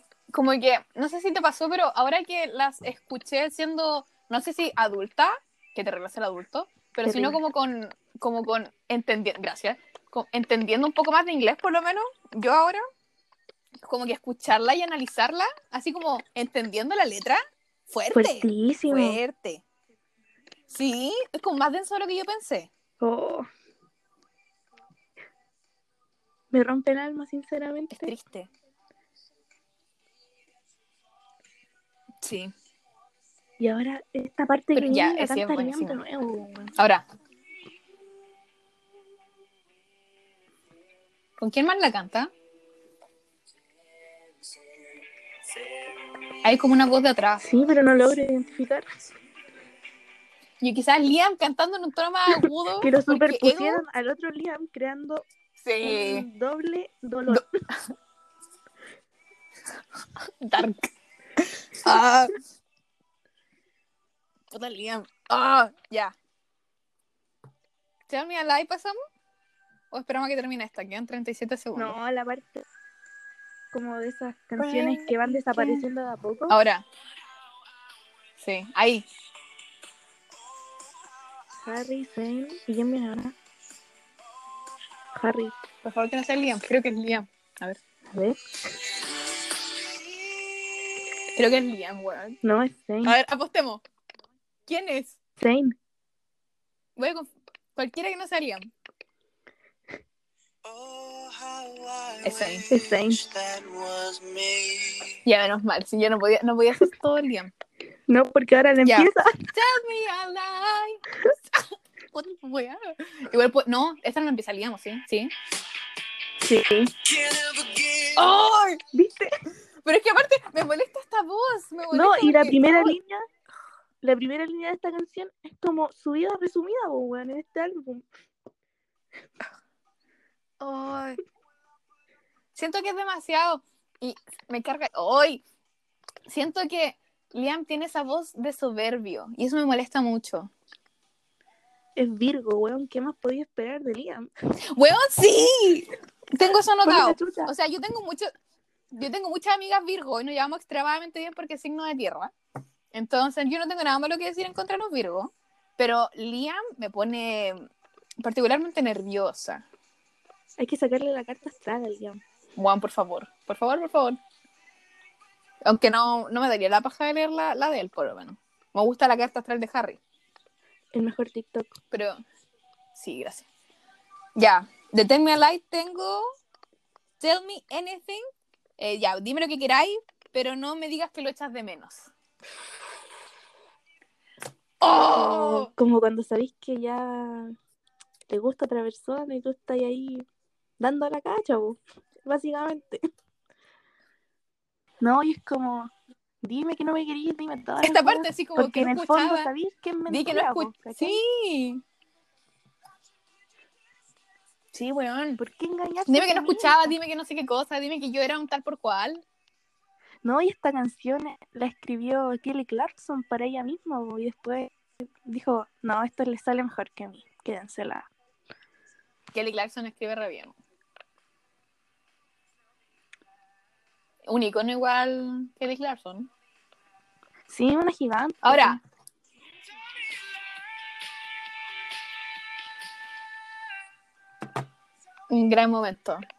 como que, no sé si te pasó, pero ahora que las escuché siendo, no sé si adulta, que te regresa el adulto, pero sino Terrible. como con, como con entendiendo, gracias, entendiendo un poco más de inglés por lo menos, yo ahora, como que escucharla y analizarla, así como entendiendo la letra, fuerte, Fuertísimo. fuerte. Sí, es como más denso de lo que yo pensé. Oh. Me rompe el alma, Es sinceramente. triste. Sí. Y ahora esta parte Pero que ya, es de nuevo. Ahora. ¿Con quién más la canta? Hay como una voz de atrás. Sí, pero no logro identificar. Y quizás Liam cantando en un tono más agudo. Que lo superpusieron al otro Liam creando Sí. un doble dolor. Dark. Ah. Puta Liam. Ah, ya. Tell me a lie, pasamos. ¿O esperamos a que termine esta? Quedan 37 segundos. No, la parte como de esas canciones que van desapareciendo de a poco. Ahora. Sí, ahí. Harry, Zane y viene ahora. Harry, Por favor, que no sea Liam. Creo que es Liam. A ver. a ver. Creo que es Liam, weón. No, es Zane. A ver, apostemos. ¿Quién es? Zane. Voy a conf- Cualquiera que no sea Liam. Oh, how I Es Zayn. Es Zane. wish that was me. Ya, menos mal. Si yo no podía, no podía hacer todo Liam. No, porque ahora le empieza. Tell me a lie. Igual, pues, no, esta no empieza Liam, ¿o ¿sí? Sí. Sí. ¡Ay! ¿Viste? Pero es que aparte me molesta esta voz. Me molesta No, y la primera línea, la primera línea de esta canción es como su vida resumida, weón, en este álbum. Ay. Siento que es demasiado. Y me carga. ¡Ay! Siento que Liam tiene esa voz de soberbio. Y eso me molesta mucho. Es Virgo, weón, ¿qué más podía esperar de Liam? ¡Weón, sí! Tengo eso anotado. O sea, yo tengo mucho. Yo tengo muchas amigas Virgo y nos llevamos extremadamente bien porque es signo de tierra. Entonces, yo no tengo nada malo que decir en contra de los Virgo. Pero Liam me pone particularmente nerviosa. Hay que sacarle la carta astral al. Juan, por favor. Por favor, por favor. Aunque no, no me daría la paja de leer la, la de él, por lo menos. Me gusta la carta astral de Harry. El mejor TikTok. Pero sí, gracias. Ya, de Tell Me a Lie tengo Tell Me Anything. Eh, ya, dime lo que queráis, pero no me digas que lo echas de menos. ¡Oh! Como cuando sabéis que ya te gusta otra persona y tú estás ahí dando la cacha, po, básicamente. No, y es como, dime que no me querías, dime todas las Esta cosas, parte así como Porque que en no el fondo sabéis que es mentira, Di que no po. Sí. Sí, weón. ¿Por qué engañarte? Dime que no escuchaba, dime que no sé qué cosa, dime que yo era un tal por cual. No, y esta canción la escribió Kelly Clarkson para ella misma, y después dijo, no, esto le sale mejor que a mí, quédensela. Kelly Clarkson escribe re bien. Un icono igual Kelly Clarkson. Sí, una gigante. Ahora. Un gran momento.